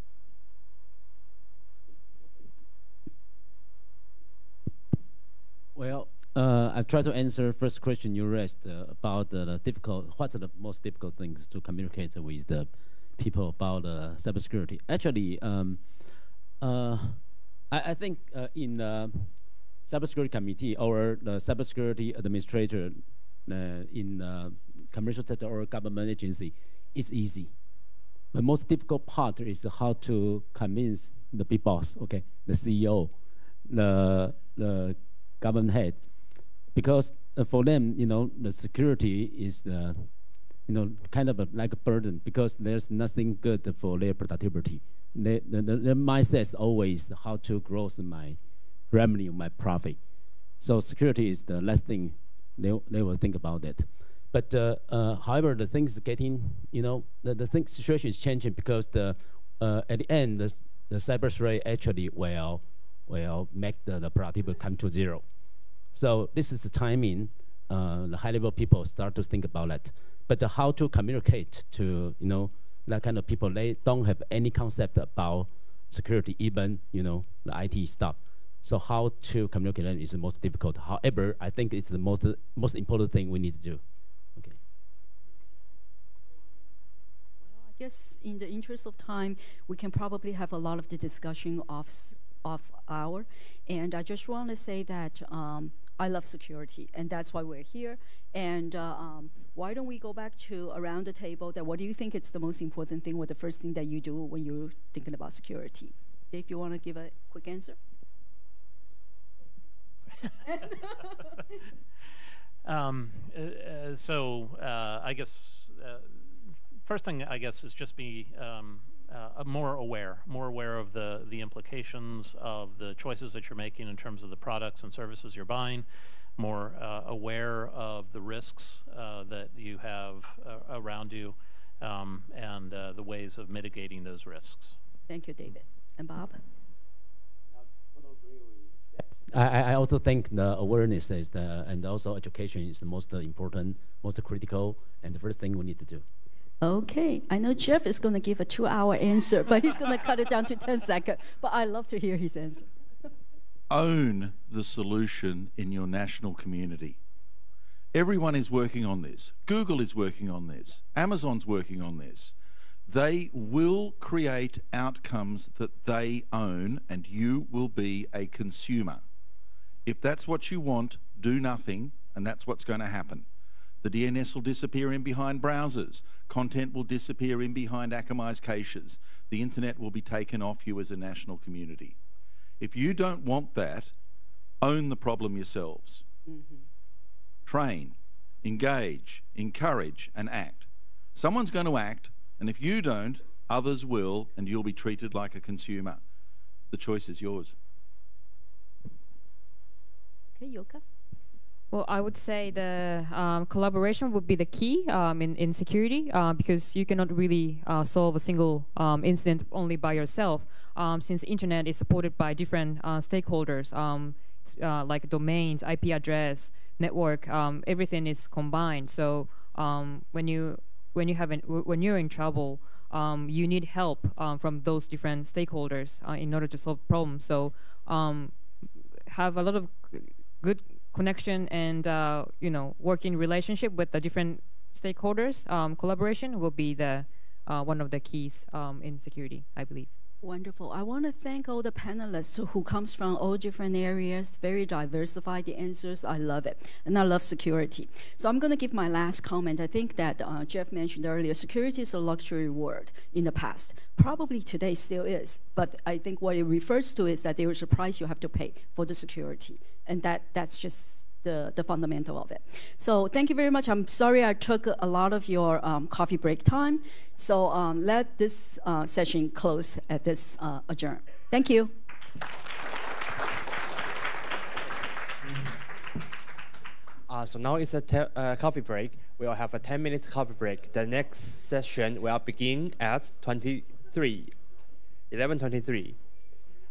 Well, uh, I try to answer first question you raised uh, about uh, the difficult. What's the most difficult things to communicate with the people about uh, cybersecurity? Actually, um, uh, I, I, think uh, in the cybersecurity committee or the cybersecurity administrator in commercial sector or government agency, it's easy. The most difficult part is how to convince the big boss, okay, the CEO, the the government head because uh, for them, you know, the security is the, you know, kind of a, like a burden because there's nothing good for their productivity. They, the, the, their mindset is always how to grow my revenue, my profit. So security is the last thing they, they will think about it. But uh, uh, however, the things getting, you know, the, the thing, situation is changing because the, uh, at the end, the, the cyber threat actually will, will make the, the productivity come to zero. So this is the timing uh, the high-level people start to think about that. But how to communicate to you know that kind of people? They don't have any concept about security, even you know the IT stuff. So how to communicate them is the most difficult. However, I think it's the most most important thing we need to do. Okay. Well, I guess in the interest of time, we can probably have a lot of the discussion off off hour, and I just want to say that. Um, I love security, and that's why we're here. And uh, um, why don't we go back to around the table? That what do you think is the most important thing, or the first thing that you do when you're thinking about security? Dave, you want to give a quick answer? um, uh, uh, so uh, I guess uh, first thing I guess is just be um, uh, more aware, more aware of the, the implications of the choices that you're making in terms of the products and services you're buying, more uh, aware of the risks uh, that you have uh, around you, um, and uh, the ways of mitigating those risks. Thank you, David. And Bob? I, I also think the awareness is the, and also education is the most important, most critical, and the first thing we need to do. Okay, I know Geoff is going to give a two hour answer, but he's going to cut it down to 10 seconds. But I love to hear his answer. Own the solution in your national community. Everyone is working on this. Google is working on this. Amazon's working on this. They will create outcomes that they own, and you will be a consumer. If that's what you want, do nothing, and that's what's going to happen. The DNS will disappear in behind browsers. Content will disappear in behind Akamai's caches. The internet will be taken off you as a national community. If you don't want that, own the problem yourselves. Mm-hmm. Train, engage, encourage, and act. Someone's going to act, and if you don't, others will, and you'll be treated like a consumer. The choice is yours. Okay, Yoka. Well, I would say the um, collaboration would be the key um, in, in security uh, because you cannot really uh, solve a single um, incident only by yourself um, since the internet is supported by different uh, stakeholders um, uh, like domains, IP address, network, everything is combined. So when you when you have an, when you're in trouble, you need help from those different stakeholders uh, in order to solve problems. So have a lot of good connection and uh, you know working relationship with the different stakeholders um, collaboration will be the uh, one of the keys um, in security i believe Wonderful. I want to thank all the panelists who comes from all different areas, very diversified the answers. I love it. And I love security. So I'm going to give my last comment. I think that uh, Geoff mentioned earlier, security is a luxury word in the past. Probably today still is. But I think what it refers to is that there is a price you have to pay for the security. And that, that's just the, the fundamental of it. So thank you very much. I'm sorry I took a lot of your um, coffee break time. So um, let this uh, session close at this uh, adjourn. Thank you. Uh, so now it's a uh, coffee break. We'll have a 10 minute coffee break. The next session will begin at 23, 11:23.